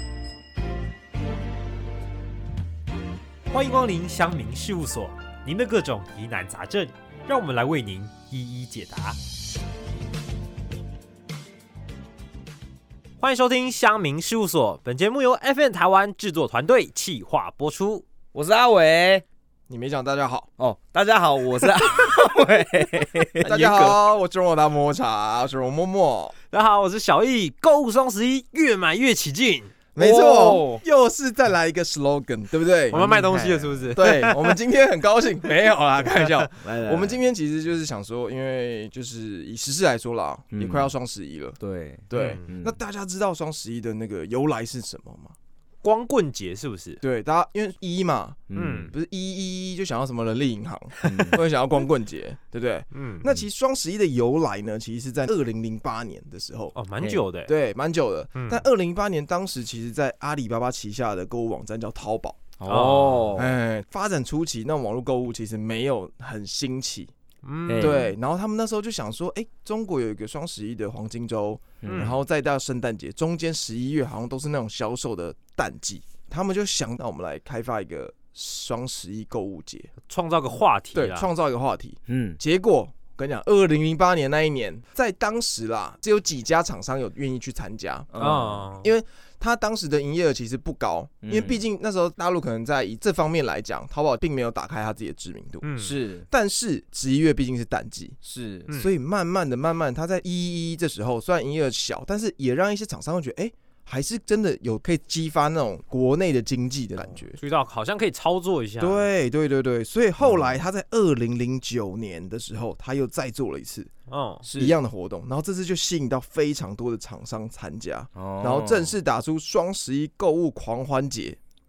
欢迎光临乡民事务所，您的各种疑难杂症，让我们来为您一一解答。欢迎收听乡民事务所，本节目由 FN 台湾制作团队企划播出。我是阿伟。你没讲大家好，哦，大家好，我是阿伟。大家好，我是我大抹茶，我是我默默，大家好，我是小易，购物双十一越买越起劲。没错哦，又是再来一个 slogan，对不对我？们卖东西了是不是？对，我们今天很高兴，没有啦，开玩笑。来，来来我们今天其实就是想说，因为就是以时事来说啦，嗯也快要双十一了。对，对，嗯那大家知道双十一的那个由来是什么吗？光棍节是不是？对，大家因为一嘛，嗯不是一一一就想要什么人力银行，嗯或者想要光棍节，对不对？嗯，那其实双十一的由来呢，其实是在二零零八年的时候，哦，蛮久的。对，蛮久的。嗯但二零一八年当时，其实在阿里巴巴旗下的购物网站叫淘宝，哦，哎，发展初期，那网络购物其实没有很兴起，嗯，对。然后他们那时候就想说，哎，中国有一个双十一的黄金周，嗯然后再到圣诞节，中间十一月好像都是那种销售的淡季，他们就想，那我们来开发一个双十一购物节，创造个话题对，啦。创造一个话题。嗯，结果跟你讲，二零零八年那一年，在当时啦，只有几家厂商有愿意去参加，哦，哦，因它当时的营业额其实不高，嗯因为毕竟那时候大陆可能在以这方面来讲，淘宝并没有打开它自己的知名度。嗯，是但是十一月毕竟是淡季，是，嗯所以慢慢的、慢慢，它在一一这时候虽然营业额小，但是也让一些厂商会觉得，哎、还是真的有可以激发那种国内的经济的感觉。嗯注意到好像可以操作一下。，对对对对，所以后嗯来他在二零零九年的时候，他又再做了一次哦，是一样的活动，然后这次就吸引到非常多的厂商参加，哦，然后正式打出双十一购物狂欢节，